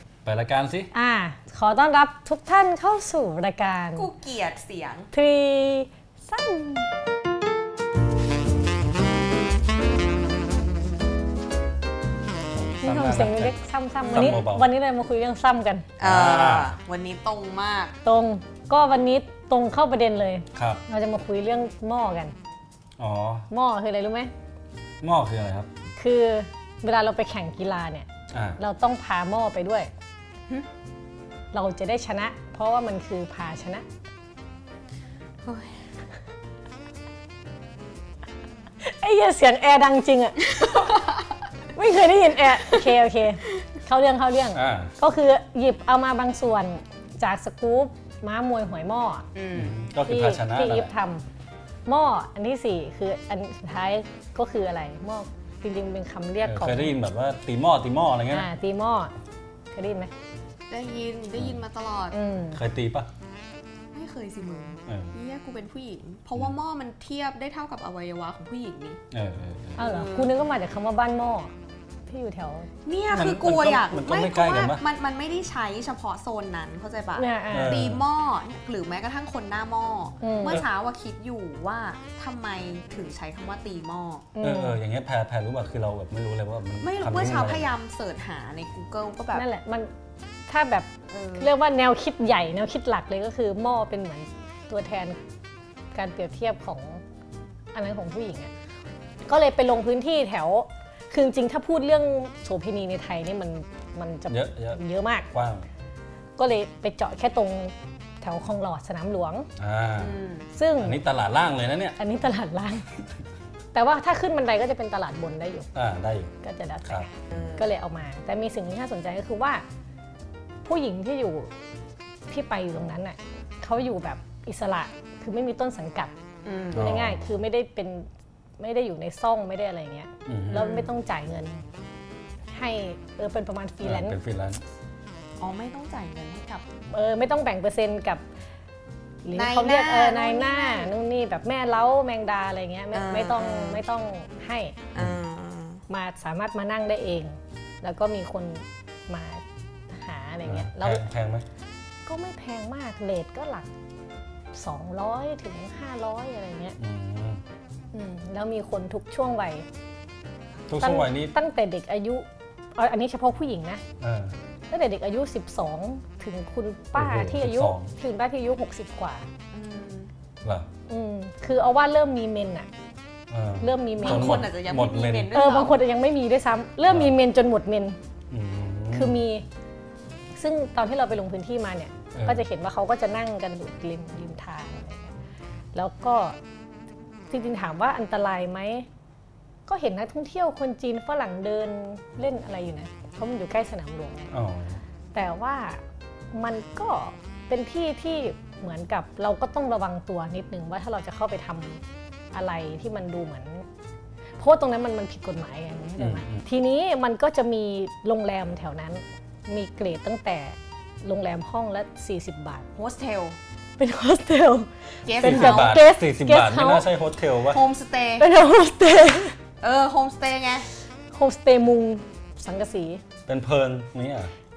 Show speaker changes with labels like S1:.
S1: เปิดรายการสิ
S2: อ่า ขอต้อนรับทุกท่านเข้าสู่รายการ
S3: กูเกลียดเสียง
S2: พรีซันนี่ทำเสียงเล็กซ้ำๆวันนี้
S1: ซ้ำเบาๆ
S2: วันนี้เรามาคุยเรื่องซ้ำกัน
S3: เออ
S1: อ่า
S3: อวันนี้ตรงมาก
S2: ตรงก็วันนี้ตรงเข้าประเด็นเลย
S1: ครับ
S2: เราจะมาคุยเรื่องหม้อกัน
S1: อ๋อ
S2: หม้อคืออะไรรู้ไหม
S1: หม้อคืออะไรครับ
S2: คือเวลาเราไปแข่งกีฬาเนี่ย
S1: อ่า
S2: เราต้องพาหม้อไปด้วย
S3: หึ
S2: เราจะได้ชนะ เพราะว่ามันคือพาชนะ
S3: เฮ้ย
S2: ไอ้เหี้ยเสียงแอร์ดังจริง อะ ไม่เคยได้ยินแอร์โอเคโอเค เข้าเรื่องเข้าเรื่อง
S1: อ่า
S2: ก็คือหยิบเอามาบางส่วนจากสกู๊ปม้ามวยหวยหม้อ
S3: อืม
S1: ก็คือ
S2: ที่
S1: ภาชนะ
S2: ที่
S1: นั่น
S2: ยิ
S1: แห
S2: บ
S1: ละ
S2: ทำหม้ออันที่ 4 คืออันสุดท้ายก็คืออะไรหม้อจริงๆเป็นคำเรียก
S1: เออ
S2: ของ
S1: เคยได้ยินแบบว่าตีหม้อตีหม้ออะไรเงี้ย
S2: อ่าตีหม้อเคยได้ยินไหม
S3: ได้ยินได้ยินมาตลอด
S2: อืม
S1: เคยตีปะ
S3: ไม่เคยสิมึง
S1: เออ
S3: เนี่ยกูเป็นผู้หญิง เพราะว่าหม้อมันเทียบได้เท่ากับอวัยวะของผู้หญิงนี่
S1: เออเออเออ
S2: อ้าวเหรอกูนึกว่ามาจากคำว่าบ้านหม้อที่อยู่แถว
S3: เนี่ย
S1: มัน
S3: คือกู
S1: มันก็
S3: อยาก
S1: มันก็
S3: ไม่
S1: ไม่
S3: เพ
S1: ใกล้
S3: ราะ
S1: กัน
S3: ว่า
S1: ปะ
S3: มันมันไม่ได้ใช้เฉพาะโซนนั้นเข้าใจปะ
S2: เนี่ยอ่า
S1: เออ
S3: ตีหม้อหรือแม้กระทั่งคนหน้าหม้ออ
S2: ม
S3: เมื่อเช้าว่าคิดอยู่ว่าทำไมถึงใช้คำว่าตีหม้อ
S2: อื
S1: เออ
S2: ม
S1: เอออย่างเงี้ยแพรแพรรู้ป่ะคือเราแบบไม่รู้เลยว่ามัน
S3: ไม่รู้
S1: คำนี้
S3: เมื่อเช้า
S1: ะไร
S3: พยายามเสิร์ชหาใน Google ก็แบบ
S2: นั่นแหละมันถ้าแบบ
S3: เออ
S2: เรียกว่าแนวคิดใหญ่แนวคิดหลักเลยก็คือหม้อเป็นเหมือนตัวแทนการเปรียบเทียบของอันนั้นของผู้หญิงอะก็เลยไปลงพื้นที่แถว คือจริงๆถ้าพูดเรื่องโสเภณีในไทยนี่มันมันจะ
S1: เยอะเยอะ
S2: เยอะมาก
S1: กว้าง
S2: ก็เลยไปเจาะแค่ตรงแถวคลองหลอดสนามหลวง
S1: อ่า
S3: อืม
S2: ซึ่ง
S1: อันนี้ตลาดล่างเลยนะเนี่ย
S2: อันนี้ตลาดล่าง แต่ว่าถ้าขึ้นบันไดก็จะเป็นตลาดบนได้อยู่
S1: อ่า ได้อยู่
S2: ก็จะแล้ว
S1: ครั
S2: แต่
S1: บ
S3: เออ
S2: ก็เลยเอามา แต่มีสิ่งที่น่าสนใจก็คือว่า ผู้หญิงที่อยู่ที่ไปอยู่ตรงนั้นน่ะเขาอยู่แบบอิสระคือไม่มีต้นสังกัด
S3: อืม
S1: อ๋อ
S2: ง่ายๆคือไม่ได้เป็นไม่ได้อยู่ในซ่องไม่ได้อะไรเงี้ย
S1: อือฮึ
S2: แล้วไม่ต้องจ่ายเงิน ให้เออเป็นประมาณฟรีแลนซ์
S1: เป็นฟรีแลนซ์
S3: อ๋อ ไม่ต้องจ่ายเงินให้กับ
S2: เออไม่ต้องแบ่งเปอร์เซ็นต์กับหรือน
S3: าย
S2: เขาเรียก
S3: หน้า
S2: เออนายหน้า
S3: นู่นนี่นั่น
S2: นู่นนี่แบบแม่เล้าแมงดาอะไรเงี้ยไม่
S3: อ่า
S2: ไม่ต้อง
S3: อ่า
S2: ไม่ต้องให้มาสามารถมานั่งได้เอง แล้วก็มีคนมาหาอะไรเงี้ยแล้ว
S1: แพงแพงไหม
S2: ก็ไม่แพงมาก เลทก็หลัก 200 ถึง 500 อะไรเงี้ย
S1: อืม
S2: อืมแล้วมีคนทุกช่วงวัย
S1: ทุกช่วงวัยนี้
S2: ตั้ตั้งแต่เด็กอายุเอาอันนี้เฉพาะผู้หญิงนะ
S1: เออ
S2: ตั้งแต่เด็กอายุ 12 ถึงคุณป้า
S1: โอ้โห
S2: ที่อายุ
S1: 12
S2: ถึงป้าที่อายุ 60 กว่า
S1: เหรอ
S2: อืมคือเอาว่าเริ่มมีเมนอะ
S1: เออ
S2: เริ่มมีเมน
S3: บางคนอาจจะยัง
S1: หมด
S3: ไม่มี
S1: เลน
S3: เมนด้ว
S2: เอย อ
S3: ซ้ำ
S2: บางคนยังไม่มีด้วยซ้ำเริ่มมีเมนจนหมดเมน
S1: ม
S2: คือมี ซึ่งตอนที่เราไปลงพื้นที่มาเนี่ย
S1: เออ
S2: ก็จะเห็นว่าเขาก็จะนั่งกันอยู่ริมริมทางอะไรเงี้ยแล้วก็จริงๆถามว่าอันตรายไหม ก็เห็นนักท่องเที่ยวคนจีนฝรั่งเดินเล่นอะไรอยู่นะ เพราะมันอยู่ใกล้สนามหลวงไง
S1: อ๋อ
S2: แต่ว่ามันก็เป็นที่ที่เหมือนกับเราก็ต้องระวังตัวนิดนึงว่าถ้าเราจะเข้าไปทำอะไรที่มันดูเหมือน เพราะว่าตรงนั้นมันมันผิดกฎหมายไงไม่ใช่ไหม
S1: อืมอืม
S2: ทีนี้มันก็จะมีโรงแรมแถวนั้น มีเกรดตั้งแต่โรงแรมห้องละ 40 บาท
S3: โฮสเทล
S2: เป็นโฮสเทล
S3: เกส
S1: สี่
S2: เป็น
S1: สิบ
S2: แบบ
S3: เฮา
S1: บาท
S2: guest-
S1: สี่สิบ
S2: guest
S1: บาท ไม่
S2: house
S1: น่าใช่โฮสเทลวะ
S3: โฮมสเตย์
S2: เป็นโฮสเทล
S3: เออ โฮมสเตย์ไง
S2: โฮมสเตย์มุงสังกะสี
S1: เป็นเพลิงนี่อ่ะ